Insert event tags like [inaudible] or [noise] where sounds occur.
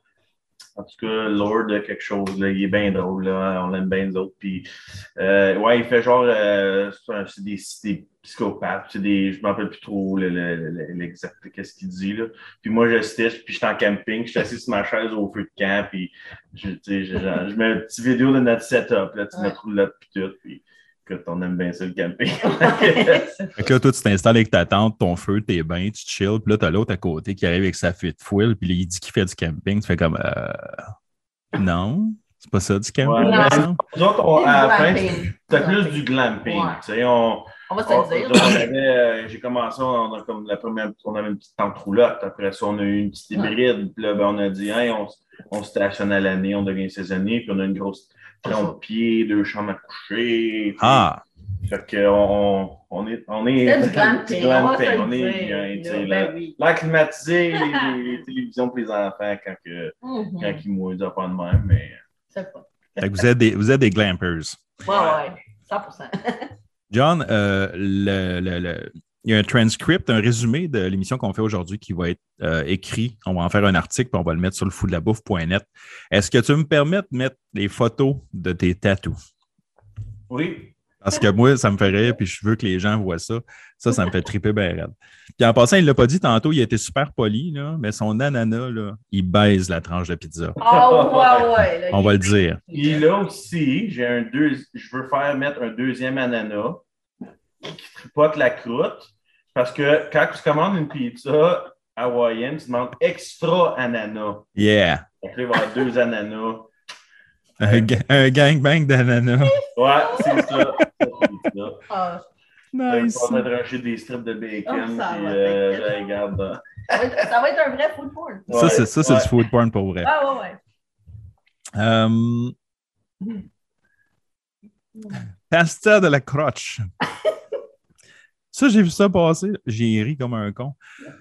En tout cas, Lord de quelque chose, là, il est bien drôle, là, on l'aime bien les autres. Puis, euh, ouais, il fait genre, euh, c'est des, des, psychopathes, c'est des, je ne me rappelle plus trop l'exact qu'est-ce qu'il dit. Là. Puis moi, je stitch, puis je suis en camping, je suis assis sur ma chaise au feu de camp, puis je, je, je, je mets une petite vidéo de notre setup, là, tu notre roulotte, puis tout. Puis, que on aime bien ça le camping. [laughs] fait que là, toi, tu t'installes avec ta tente, ton feu, t'es bien, tu chill, puis là, t'as l'autre à côté qui arrive avec sa fuite fouille, puis il dit qu'il fait du camping. Tu fais comme euh, Non, c'est pas ça du camping. Ouais, nous autres, à la fin, c'était plus du glamping. Tu sais, on, on va se le dire. Euh, j'ai commencé, on, a comme la première, on avait une petite tente roulotte. Après ça, on a eu une petite hybride. Puis là, ben, on a dit, hey, on, on stationne à l'année, on devient saisonnier. Puis on a une grosse 30 pieds, deux chambres à coucher. ah! Fait qu'on on est. On est du glamping. On, est bien. Ben L'air climatisé, [laughs] les, télévisions pour les enfants quand, que, mm-hmm. quand ils mouillent pas de même. Mais... C'est pas. vous, êtes des, vous êtes des glampers. Ouais, ouais, 100 [laughs] John, euh, le, le, il y a un transcript, un résumé de l'émission qu'on fait aujourd'hui qui va être euh, écrit. On va en faire un article puis on va le mettre sur le fou de la bouffe.net. Est-ce que tu me permets de mettre les photos de tes tatous? Oui. Parce que moi, ça me fait rire, puis je veux que les gens voient ça. Ça, ça me fait triper bien raide. Puis en passant, il ne l'a pas dit tantôt, il été super poli, là, mais son ananas, là, il baise la tranche de pizza. Oh, ouais, ouais. [laughs] On va le dire. Et là aussi, j'ai un deux, je veux faire mettre un deuxième ananas qui tripote la croûte. Parce que quand tu commandes une pizza hawaïenne, tu demandes extra ananas. Yeah. Donc là, il va y avoir deux ananas. Un, un gangbang d'ananas. Ouais, c'est ça. Ah. Nice. On va trancher des strips de bacon. Oh, ça, puis, va euh, je regarde. ça va être un vrai food porn. Ça, c'est, ça, c'est du food porn pour vrai. Ah, ouais, ouais. Um, pasta de la croche. [laughs] Ça, j'ai vu ça passer. J'ai ri comme un con.